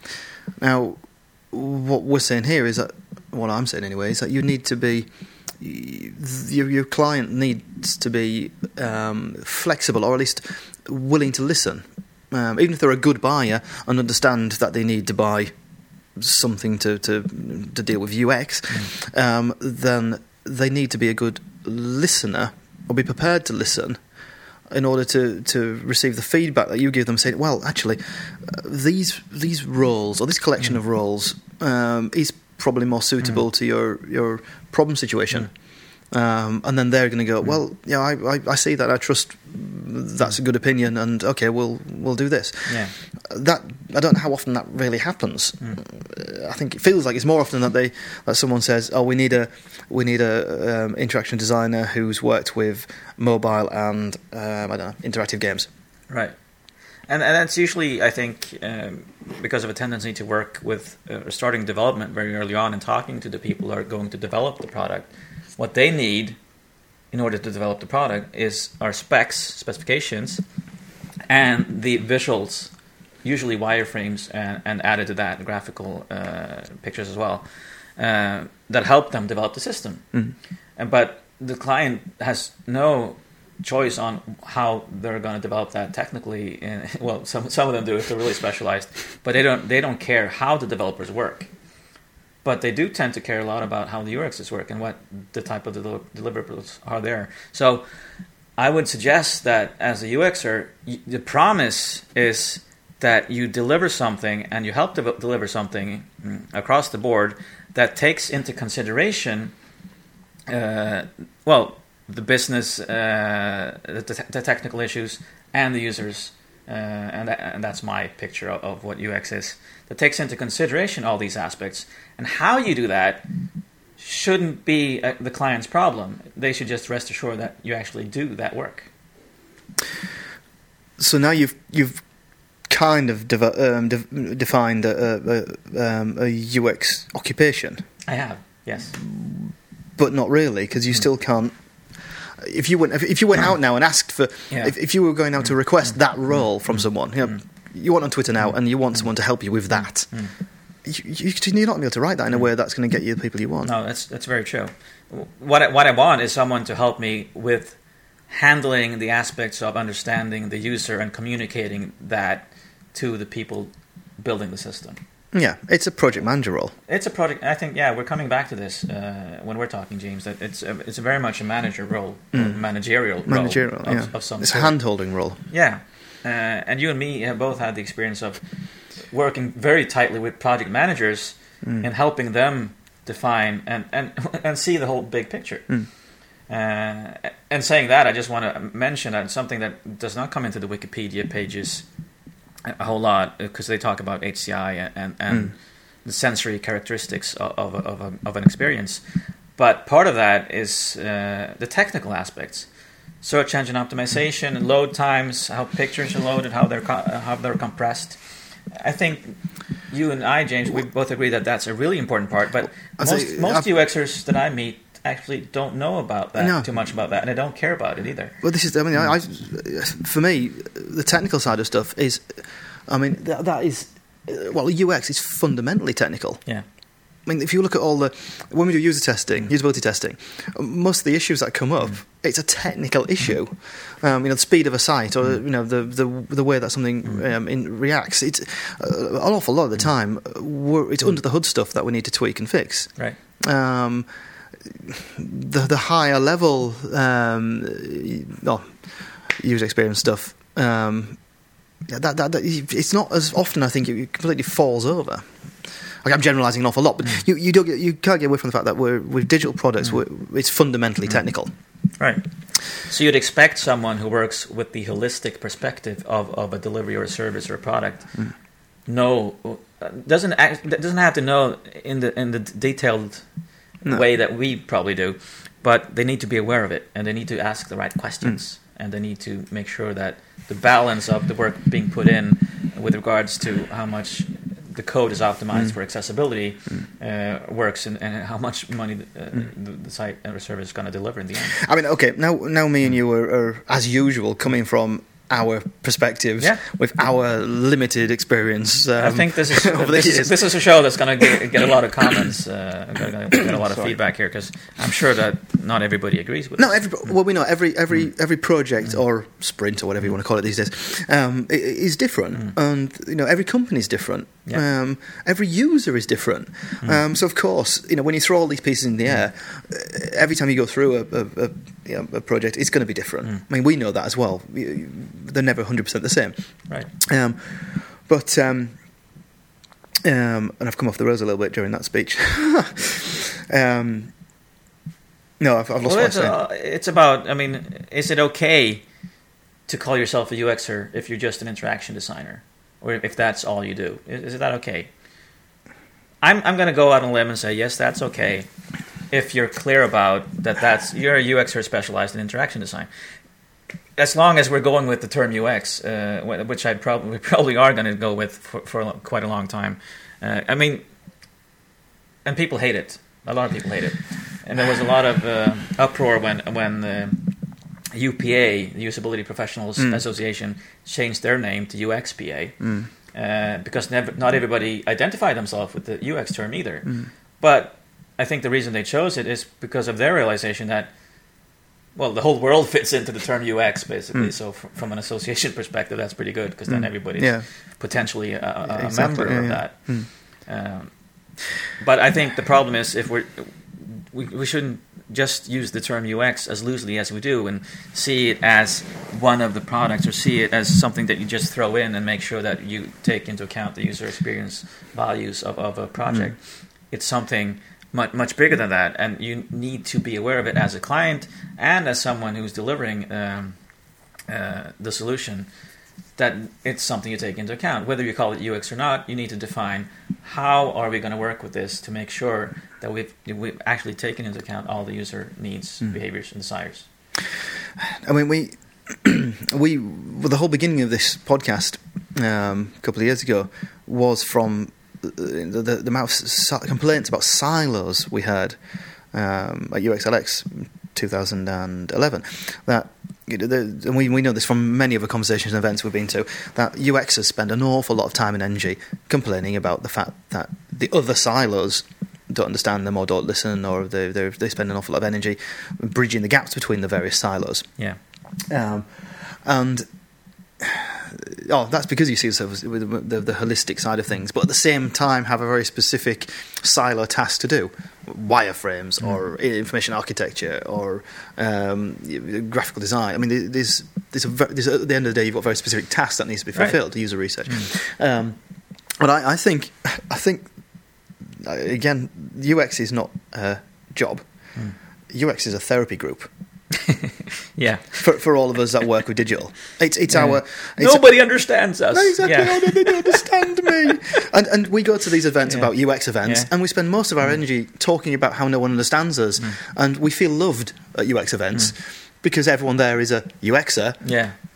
Now, what we're saying here is that what I'm saying anyway is that you need to be your, your client needs to be um, flexible or at least willing to listen, um, even if they're a good buyer and understand that they need to buy something to to, to deal with UX, um, then they need to be a good listener or be prepared to listen in order to, to receive the feedback that you give them, saying, "Well, actually, uh, these these roles or this collection Mm. of roles um, is probably more suitable to your your problem situation." Um, and then they're going to go, Mm. well, yeah, I, I, I see that. I trust that's a good opinion, and okay, we'll we'll do this. Yeah. That I don't know how often that really happens. Mm. Uh, I think it feels like it's more often that they that someone says, "Oh, we need a we need a um, interaction designer who's worked with mobile and um, I don't know interactive games." Right. And, and that's usually, I think, um, because of a tendency to work with uh, starting development very early on and talking to the people who are going to develop the product. What they need in order to develop the product is our specs, specifications, and the visuals, usually wireframes, and, and added to that graphical uh, pictures as well, uh, that help them develop the system. Mm. And, but the client has no choice on how they're going to develop that technically. And, well, some some of them do if they're really specialized, but they don't they don't care how the developers work. But they do tend to care a lot about how the UXs work and what the type of del- deliverables are there. So I would suggest that as a UXer, the promise is that you deliver something and you help de- deliver something mm, across the board that takes into consideration, uh, well, the business, uh, the, the technical issues, and the users. Uh, and, that, and that's my picture of, of what UX is. That takes into consideration all these aspects. And how you do that shouldn't be uh, the client's problem. They should just rest assured that you actually do that work. So now you've you've kind of dev- um, de- defined a, a, um, a, UX occupation. I have, yes, but not really because you mm. still can't. If you went if you went out now and asked for yeah. if, if you were going out to request that mm. role from mm. someone, you, know, mm. you went on Twitter now and you want someone to help you with that. You, you, are not going to be able to write that in a way that's going to get you the people you want. No, that's that's very true. What I, what I want is someone to help me with handling the aspects of understanding the user and communicating that to the people building the system. Yeah, it's a project manager role. It's a project. I think yeah, we're coming back to this uh, when we're talking, James. That it's a, it's a very much a manager role, mm. managerial, managerial, role yeah. of, of some. It's sort. a hand holding role. Yeah, uh, and you and me have both had the experience of working very tightly with project managers mm. and helping them define and, and and see the whole big picture. Mm. Uh, and saying that, I just want to mention that something that does not come into the Wikipedia pages a whole lot because they talk about HCI and and mm. the sensory characteristics of of, of, a, of, an experience. But part of that is uh, the technical aspects, search engine optimization, load times, how pictures are loaded, how they're co- how they're compressed. I think you and I, James, we both agree that that's a really important part. But most, most UXers that I meet actually don't know about that no. too much about that, and I don't care about it either. Well, this is. I mean, I, I, for me, the technical side of stuff is. I mean, that, that is. Well, UX is fundamentally technical. Yeah. I mean, if you look at all the when we do user testing, usability testing, most of the issues that come up, mm. it's a technical issue. Um, you know, the speed of a site, or mm. you know, the the the way that something mm. um, in, reacts. It's uh, an awful lot of the time. it's under the hood stuff that we need to tweak and fix. Right. Um, the the higher level um, user experience stuff. Um, that, that, that, it's not as often. I think it completely falls over. Like I'm generalising an awful lot, but mm. you you don't get, you can't get away from the fact that we're with digital products. Mm. it's fundamentally mm. technical. Right. So you'd expect someone who works with the holistic perspective of, of a delivery or a service or a product mm. know doesn't act, doesn't have to know in the in the detailed no. way that we probably do, but they need to be aware of it and they need to ask the right questions mm. and they need to make sure that the balance of the work being put in with regards to how much the code is optimized mm. for accessibility mm. uh, works and, and, how much money the, uh, mm. the, the, site or service is going to deliver in the end. I mean, okay, now now me and you are, are as usual coming from our perspectives yeah. with our limited experience. Um, I think this is this, is this, is a show that's going to get, a lot of comments, uh, to get a lot of feedback here because I'm sure that not everybody agrees with. No, every, well, we know every every mm. every project mm. or sprint or whatever you want to call it these days um, is different, mm. and you know every company is different. Yeah. Um, every user is different. Mm. Um, so of course, you know when you throw all these pieces in the air, uh, every time you go through a, a, a, you know, a project, it's going to be different. Mm. I mean, we know that as well. They're never 100 percent the same. Right. Um, but um, um, and I've come off the rails a little bit during that speech. Um, no, I've, I've lost well, it's, uh, it's about. I mean, is it okay to call yourself a UXer if you're just an interaction designer? or if that's all you do. Is, is that okay? I'm I'm going to go out on a limb and say yes, that's okay. If you're clear about that, that's you're a UXer specialized in interaction design. As long as we're going with the term UX, uh, which I probably probably are going to go with for, for quite a long time. Uh, I mean, and people hate it. A lot of people hate it, and there was a lot of uh, uproar when when uh, UPA, the Usability Professionals mm. Association, changed their name to UXPA mm. uh, because never, not everybody identified themselves with the UX term either. Mm. But I think the reason they chose it is because of their realization that, well, the whole world fits into the term UX basically. Mm. So f- from an association perspective, that's pretty good because then mm. everybody's yeah. potentially a, a, exactly. member yeah, of that. Mm. Um, but I think the problem is if we're we, we shouldn't just use the term UX as loosely as we do and see it as one of the products or see it as something that you just throw in and make sure that you take into account the user experience values of, of a project. Mm. It's something much, much bigger than that, and you need to be aware of it as a client and as someone who's delivering um, uh, the solution that it's something you take into account. Whether you call it UX or not, you need to define how are we going to work with this to make sure that we've we've actually taken into account all the user needs, Mm. behaviors, and desires. I mean, we we well, the whole beginning of this podcast um, a couple of years ago was from the, the, the amount of si- complaints about silos we heard um, at UXLX 2011. That you know, the, and we, we know this from many other conversations and events we've been to that UXers spend an awful lot of time and energy complaining about the fact that the other silos don't understand them or don't listen or they they they spend an awful lot of energy bridging the gaps between the various silos. Yeah. Um, and oh, that's because you see yourself with the, the, holistic side of things, but at the same time have a very specific silo task to do, wireframes or information architecture or um, graphical design. I mean, there's, there's, a, there's at the end of the day, you've got very specific tasks that needs to be Right. fulfilled. User research, um, but I, I think I think uh, again, UX is not a job. UX is a therapy group Yeah. for, for all of us that work with digital. It's it's Yeah. our it's Nobody understands us. Exactly. Yeah. Oh, they don't understand me. And and we go to these events Yeah. about UX events, and we spend most of our energy talking about how no one understands us, Mm. and we feel loved at UX events because everyone there is a UXer, Yeah.